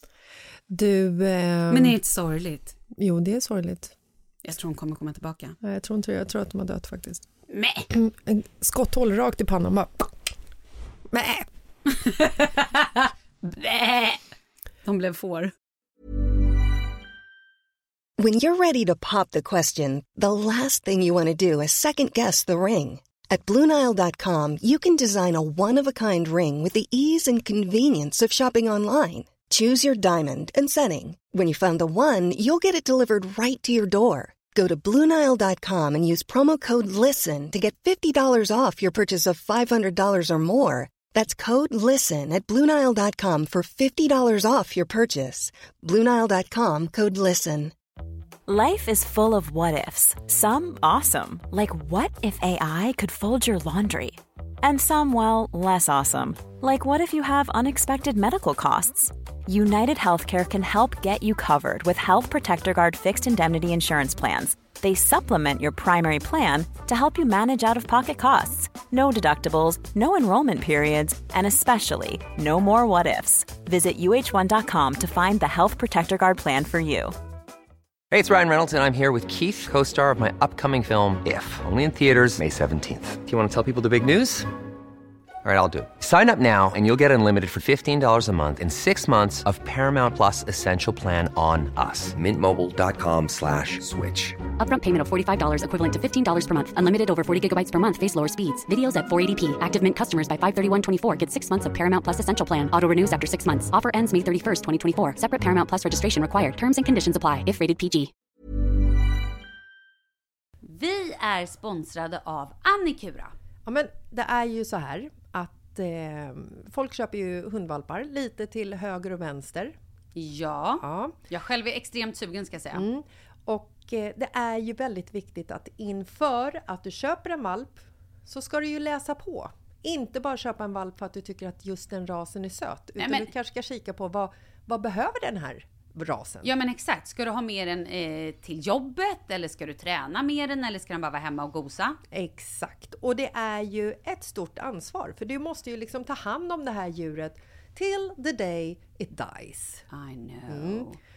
Du, eh, Men är det inte sorgligt? jo det är sorgligt. Jag tror hon kommer komma tillbaka. Nej, jag tror inte det. Jag tror att de har dött faktiskt. Nej. En skotthål rakt i pannan bara. Mäh. Bä. De blev får. When you're ready to pop the question, the last thing you want to do is second guess the ring. At Bluenile.com, you can design a one of a kind ring with the ease and convenience of shopping online. Choose your diamond and setting. When you find the one, you'll get it delivered right to your door. Go to Bluenile.com and use promo code LISTEN to get $50 off your purchase of $500 or more. That's code LISTEN at Bluenile.com for $50 off your purchase. Bluenile.com code LISTEN. Life is full of what ifs. Some awesome, like what if AI could fold your laundry? And some, well, less awesome, like what if you have unexpected medical costs? United Healthcare can help get you covered with Health Protector Guard fixed indemnity insurance plans. They supplement your primary plan to help you manage out of pocket costs. No deductibles, no enrollment periods, and especially no more what ifs. Visit uh1.com to find the Health Protector Guard plan for you. Hey, it's Ryan Reynolds, and I'm here with Keith, co star of my upcoming film, If, only in theaters, May 17th. Do you want to tell people the big news? All right, I'll do it. Sign up now and you'll get unlimited for $15 a month in six months of Paramount Plus Essential Plan on us. Mintmobile.com slash switch. Upfront payment of $45 equivalent to $15 per month. Unlimited over 40 gigabytes per month. Face lower speeds. Videos at 480p. Active Mint customers by 531.24 get six months of Paramount Plus Essential Plan. Auto renews after six months. Offer ends May 31st, 2024. Separate Paramount Plus registration required. Terms and conditions apply if rated PG. Vi är sponsrade av Annikura. Ja, men det är ju så här att eh, folk köper ju hundvalpar lite till höger och vänster. Ja. Ja. Jag själv är extremt sugen ska jag säga. Mm. Och det är ju väldigt viktigt att inför att du köper en valp så ska du ju läsa på. Inte bara köpa en valp för att du tycker att just den rasen är söt. Utan men- du kanske ska kika på vad, vad behöver den här rasen? Ja men exakt, ska du ha med den eh, till jobbet eller ska du träna med den eller ska den bara vara hemma och gosa? Exakt. Och det är ju ett stort ansvar. För du måste ju liksom ta hand om det här djuret till the day it dies. I know.